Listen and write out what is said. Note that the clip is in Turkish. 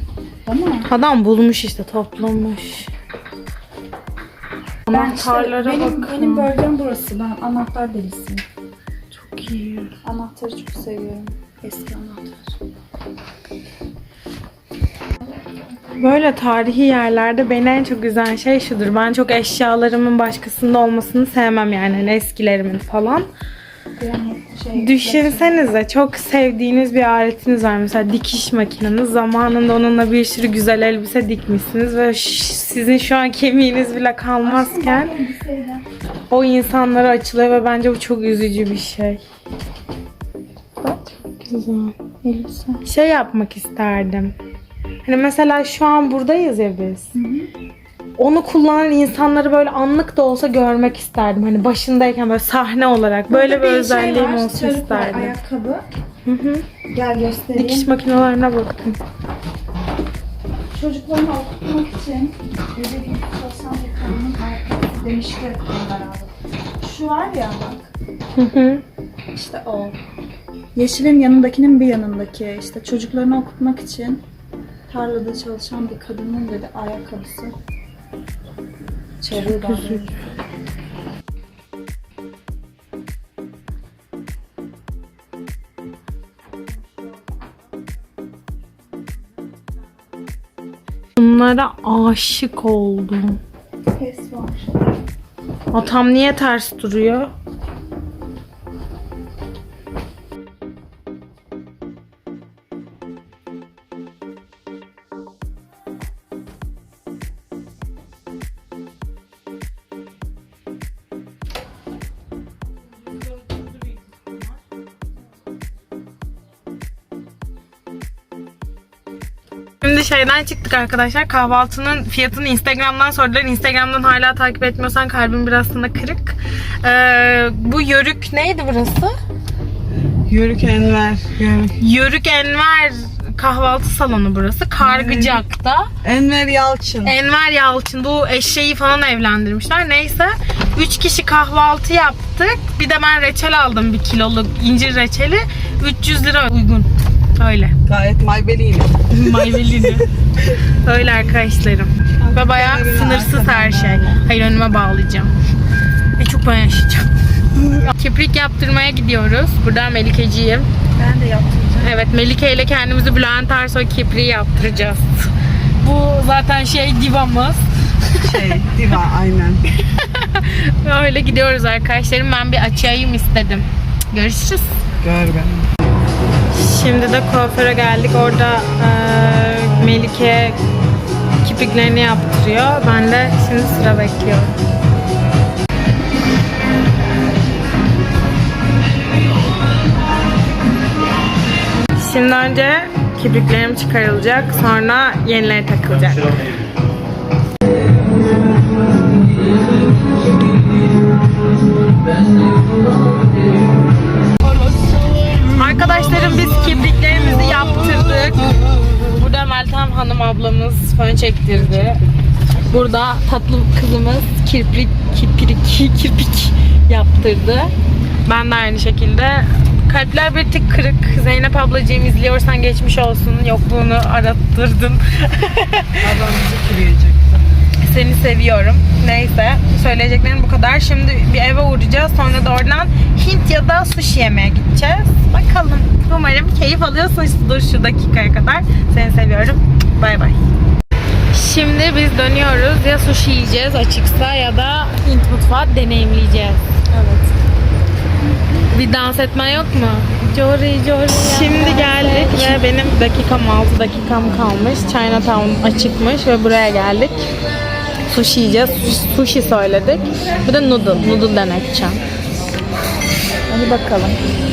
Değil mi? Adam bulmuş işte toplamış. Ben işte, Anahtarlara benim, bakın. benim bölgem burası. Ben anahtar delisiyim. Çok iyi. Anahtarı çok seviyorum. Eski anahtar. Böyle tarihi yerlerde beni en çok üzen şey şudur. Ben çok eşyalarımın başkasında olmasını sevmem yani hani eskilerimin falan. Yani şey, Düşünsenize çok sevdiğiniz bir aletiniz var. Mesela dikiş makineniz. Zamanında onunla bir sürü güzel elbise dikmişsiniz ve sizin şu an kemiğiniz bile kalmazken elbiseyle. o insanlara açılıyor ve bence bu çok üzücü bir şey. Bak çok güzel. Elbise. Şey yapmak isterdim. Hani mesela şu an buradayız ya biz. Onu kullanan insanları böyle anlık da olsa görmek isterdim. Hani başındayken böyle sahne olarak böyle bir, Burada özelliğim şey var, olsun isterdim. Ayakkabı. Hı hı. Gel göstereyim. Dikiş makinelerine bakın. Çocuklarını okutmak için Yüce bir Sosyal Bakanı'nın ayakkabısı demişti beraber. Şu var ya bak. Hı hı. İşte o. Yeşilin yanındakinin bir yanındaki işte çocuklarını okutmak için tarlada çalışan bir kadının dedi ayakkabısı. Çevir bari. Bunlara aşık oldum. Pes var. Atam niye ters duruyor? Şimdi şeyden çıktık arkadaşlar. Kahvaltının fiyatını Instagram'dan sordular. Instagram'dan hala takip etmiyorsan kalbim biraz sana kırık. Ee, bu Yörük neydi burası? Yörük Enver. Yörük. Yörük Enver kahvaltı salonu burası. Kargıcak'ta. Enver Yalçın. Enver Yalçın bu eşeği falan evlendirmişler. Neyse 3 kişi kahvaltı yaptık. Bir de ben reçel aldım bir kiloluk incir reçeli. 300 lira uygun. Öyle. Gayet maybeliyim. Mayvelini. Öyle arkadaşlarım. Ve bayağı sınırsız her şey. Hayır önüme bağlayacağım. Ve çok ben yaşayacağım. Kiprik yaptırmaya gidiyoruz. Burada Melikeciyim. Ben de yaptım. Evet Melike ile kendimizi Bülent Ersoy kipriği yaptıracağız. Bu zaten şey divamız. Şey, diva aynen. Öyle gidiyoruz arkadaşlarım. Ben bir açayım istedim. Görüşürüz. Gör beni. Şimdi de kuaföre geldik. Orada eee, Melike kirpiklerini yaptırıyor. Ben de şimdi sıra bekliyorum. Şimdi önce kirpiklerim çıkarılacak. Sonra yenileri takılacak. Arkadaşlarım biz kibriklerimizi yaptırdık. Burada Meltem Hanım ablamız fön çektirdi. Burada tatlı kızımız kirpik, kirpik, kirpik yaptırdı. Ben de aynı şekilde. Kalpler bir tık kırık. Zeynep ablacığım izliyorsan geçmiş olsun. Yokluğunu arattırdın. Adam bizi kürüyecek. Seni seviyorum. Neyse. Söyleyeceklerim bu kadar. Şimdi bir eve uğrayacağız. Sonra da oradan Hint ya da sushi yemeye gideceğiz. Bakalım. Umarım keyif alıyorsunuzdur şu dakikaya kadar. Seni seviyorum. Bay bay. Şimdi biz dönüyoruz. Ya sushi yiyeceğiz açıksa ya da Hint mutfağı deneyimleyeceğiz. Evet. Bir dans etmen yok mu? Cori cori. Şimdi geldik ve benim dakikam 6 dakikam kalmış. Chinatown açıkmış ve buraya geldik. Sushi yiyeceğiz. Sushi söyledik. Bir de noodle. Noodle deneteceğim. Hadi bakalım.